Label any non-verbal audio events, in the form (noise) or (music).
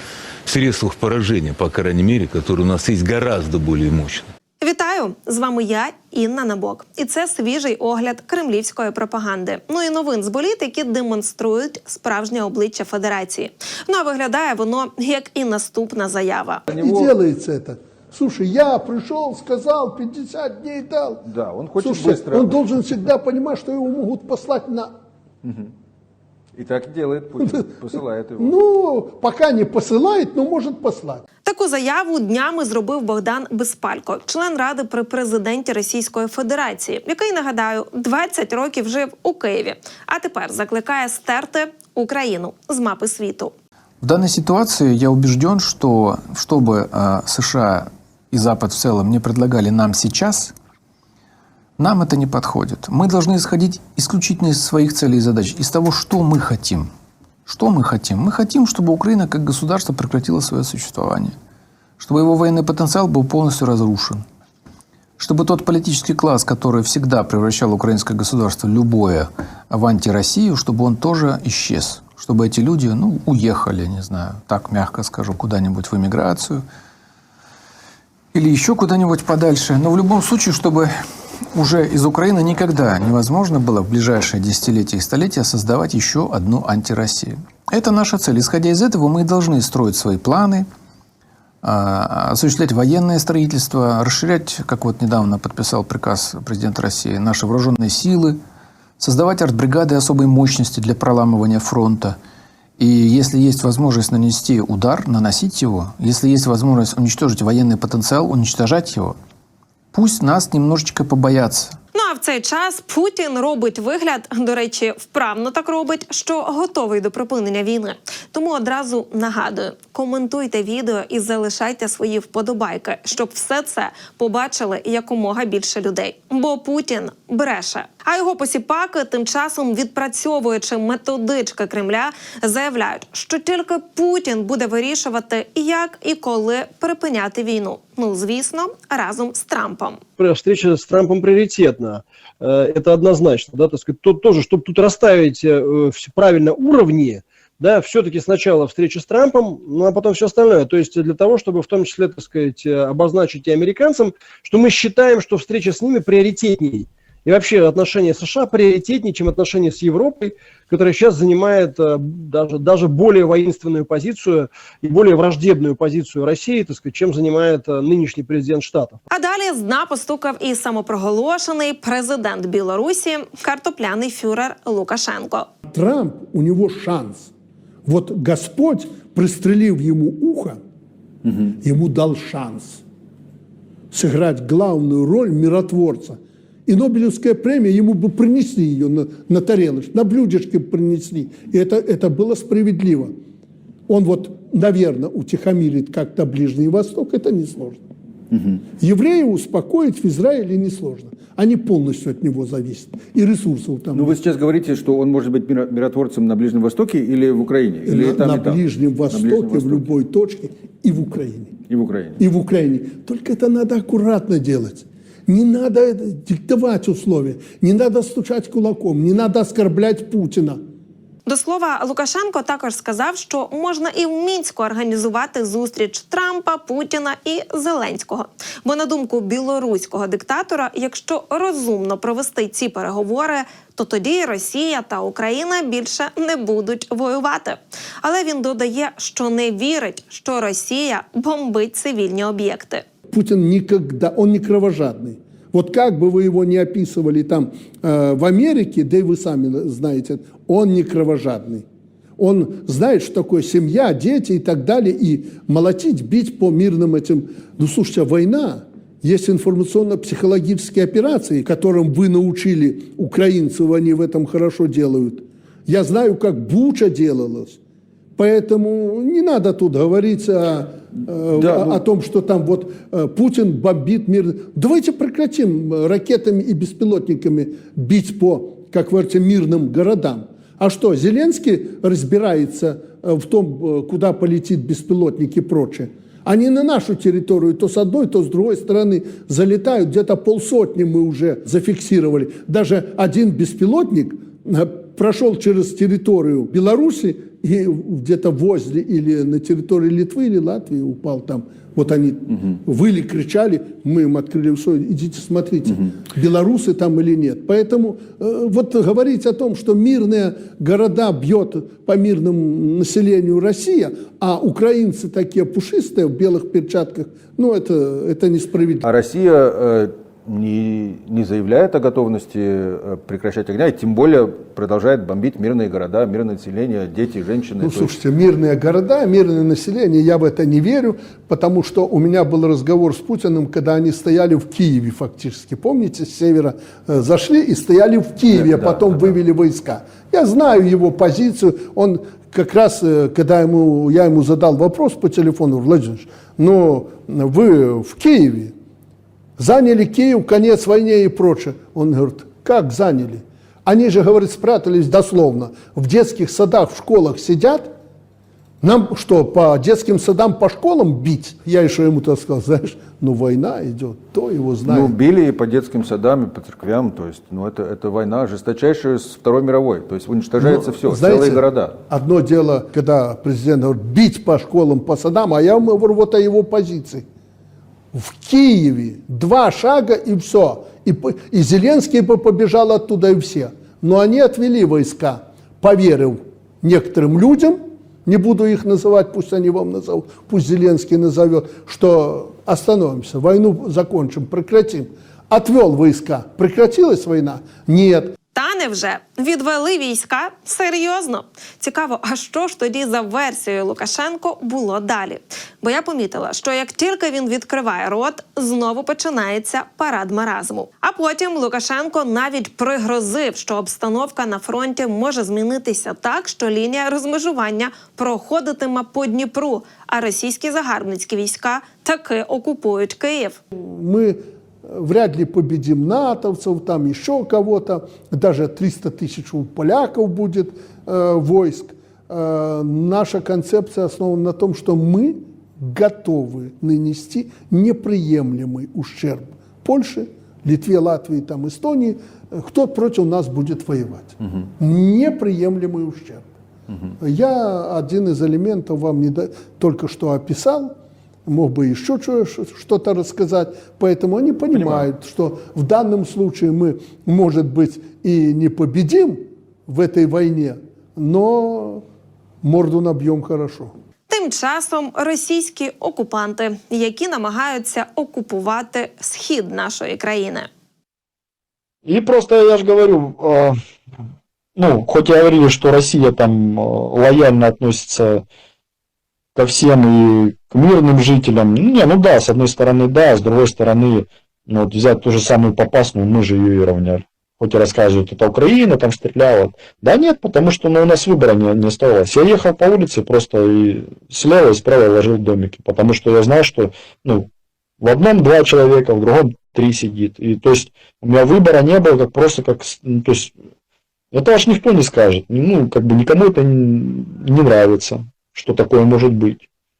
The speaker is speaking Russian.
в средствах поражения, по крайней мере, которые у нас есть гораздо более мощные. Вітаю! З вами я, Інна Набок. І це свіжий огляд кремлівської пропаганди. Ну і новин з боліт, які демонструють справжнє обличчя Федерації. Ну а виглядає воно як і наступна заява. Не делается это. Слушай, я пришел, сказал, 50 дней дал. Да, он хочет Слушай, быстро. он должен всегда понимать, что его могут послать на... И так делает Путин, (laughs) посылает его. Ну, пока не посылает, но может послать. Таку заяву днями зробив Богдан Беспалько, член ради при президенті Російської Федерації, який нагадаю 20 років жив у Києві, а тепер закликає стерти Україну з мапи світу. В даній ситуації я убежден, що чтобы е, США і Запад в целом не предлагали нам сейчас – нам это не подходит. Мы должны исходить исключительно из своих целей и задач, из того, что мы хотим. Что мы хотим? Мы хотим, чтобы Украина как государство прекратила свое существование, чтобы его военный потенциал был полностью разрушен, чтобы тот политический класс, который всегда превращал украинское государство любое в антироссию, чтобы он тоже исчез, чтобы эти люди, ну, уехали, не знаю, так мягко скажу, куда-нибудь в эмиграцию или еще куда-нибудь подальше. Но в любом случае, чтобы уже из Украины никогда невозможно было в ближайшие десятилетия и столетия создавать еще одну антироссию. Это наша цель. Исходя из этого, мы должны строить свои планы, а, осуществлять военное строительство, расширять, как вот недавно подписал приказ президента России, наши вооруженные силы, создавать артбригады особой мощности для проламывания фронта И если есть возможность нанести удар, наносить его, если есть возможность уничтожить военный потенциал, уничтожать его, пусть нас немножечко побоятся. Ну а в цей час Путін робить вигляд, до речі, вправно так робить, що готовий до припинення війни. Тому одразу нагадую: коментуйте відео і залишайте свої вподобайки, щоб все це побачили якомога більше людей. Бо Путін бреше. А його посіпаки тим часом відпрацьовуючи методички Кремля, заявляють, що тільки Путін буде вирішувати, як і коли припиняти війну. Ну звісно, разом з Трампом. Встреча с Трампом приоритетна. Э, это однозначно, да, так сказать, то тоже, чтобы тут расставить э, правильно уровни, да, все-таки сначала встреча с Трампом, ну а потом все остальное. То есть для того, чтобы в том числе, так сказать, э, обозначить и американцам, что мы считаем, что встреча с ними приоритетней. И вообще отношения США приоритетнее, чем отношения с Европой, которая сейчас занимает э, даже, даже более воинственную позицию и более враждебную позицию России, так сказать, чем занимает э, нынешний президент Штатов. А далее с дна постукав і самопроголошений президент Беларуси картопляный фюрер Лукашенко. Трамп, у него шанс. Вот Господь, пристрелив ему ухо, угу. ему дал шанс сыграть главную роль миротворца – и Нобелевская премия, ему бы принесли ее на, на тарелочке, на блюдечке принесли. И это, это было справедливо. Он вот, наверное, утихомирит как-то Ближний Восток, это несложно. Евреев успокоить в Израиле несложно. Они полностью от него зависят. И ресурсов там Ну, вы сейчас говорите, что он может быть миро- миротворцем на Ближнем Востоке или в Украине? Или на, там, на и там? Ближнем На Востоке, Ближнем в Востоке. любой точке и в Украине. И в Украине. И в Украине. Только это надо аккуратно делать. Не надо диктовать условия, не надо стучать кулаком, не надо оскорблять Путина. До слова, Лукашенко також сказав, що можна і в мінську організувати зустріч Трампа, Путіна і Зеленського. Бо на думку білоруського диктатора, якщо розумно провести ці переговори, то тоді Росія та Україна більше не будуть воювати. Але він додає, що не вірить, що Росія бомбить цивільні об'єкти. Путин никогда, он не кровожадный. Вот как бы вы его не описывали там э, в Америке, да и вы сами знаете, он не кровожадный. Он знает, что такое семья, дети и так далее, и молотить, бить по мирным этим. Ну, слушайте, а война, есть информационно-психологические операции, которым вы научили украинцев, они в этом хорошо делают. Я знаю, как Буча делалась. Поэтому не надо тут говорить о, э, Да, о- ну- о том, что там вот э, Путин бомбит мир. Давайте прекратим ракетами и беспилотниками бить по, как говорится, мирным городам. А что, Зеленский разбирается э, в том, куда полетит беспилотник и прочее? Они на нашу территорию то с одной, то с другой стороны залетают. Где-то полсотни мы уже зафиксировали. Даже один беспилотник прошел через территорию Беларуси и где-то возле или на территории Литвы или Латвии упал там. Вот они выли, кричали, мы им открыли все, идите смотрите, белорусы там или нет. Поэтому э, вот говорить о том, что мирные города бьет по мирному населению Россия, а украинцы такие пушистые в белых перчатках, ну это, это несправедливо. А Россия э, не, не заявляет о готовности э, прекращать огня, и тем более продолжает бомбить мирные города, мирное население, дети, женщины. Ну, То есть- слушайте, мирные города, мирное население, я в это не верю, потому что у меня был разговор с Путиным, когда они стояли в Киеве фактически. Помните, с севера э, зашли и стояли в Киеве, а Да, потом да, вывели войска. Я знаю его позицию. Он как раз, э, когда ему, я ему задал вопрос по телефону, Владимир, Ильич, ну вы в Киеве, заняли Киев, конец войне и прочее. Он говорит, как заняли? Они же, говорит, спрятались дословно. В детских садах, в школах сидят. Нам что, по детским садам, по школам бить? Я еще ему-то сказал, знаешь, ну война идет, то его знает. Ну, били и по детским садам, и по церквям, то есть, ну, это, это война жесточайшая с Второй мировой, то есть уничтожается Ну, все, знаете, целые города. Одно дело, когда президент говорит, бить по школам, по садам, а я говорю вот о его позиции. В Киеве два шага и все. И, и Зеленский бы побежал оттуда и все. Но они отвели войска, поверив некоторым людям, не буду их называть, пусть они вам назовут, пусть Зеленский назовет, что остановимся, войну закончим, прекратим. Отвел войска. Прекратилась война? Нет. Та невже відвели війська? Серйозно? Цікаво, а що ж тоді за версією Лукашенко було далі? Бо я помітила, що як тільки він відкриває рот, знову починається парад маразму. А потім Лукашенко навіть пригрозив, що обстановка на фронті може змінитися так, що лінія розмежування проходитиме по Дніпру, а російські загарбницькі війська таки окупують Київ. Мы вряд ли победим натовцев, там еще кого-то, даже 300 тысяч у поляков будет э, войск. Э, наша концепция основана на том, что мы готовы нанести неприемлемый ущерб Польше, Литве, Латвии, там, Эстонии, кто против нас будет воевать. Неприемлемый ущерб. Я один из элементов вам не до- только что описал, мог бы еще что-то рассказать. Поэтому они понимают, Понимаю. что в данном случае мы, может быть, и не победим в этой войне, но морду набьем хорошо. Тим часом російські окупанти, які намагаються окупувати схід нашої країни. І просто я ж говорю, э, ну, хоть и говорили, что Россия там е, лояльно относится ко всем і мирным жителям. Ну, Не, ну да, с одной стороны да, с другой стороны, ну, вот взять ту же самую Попасную, мы же ее и равняли. Хоть и рассказывают, это Украина там стреляла. Да нет, потому что ну, у нас выбора не, не оставалось. Я ехал по улице просто и слева и справа ложил домики, потому что я знал, что ну, в одном два человека, в другом три сидит. И то есть у меня выбора не было, как просто как, ну, то есть это аж никто не скажет. Ну, как бы никому это не нравится, что такое может быть.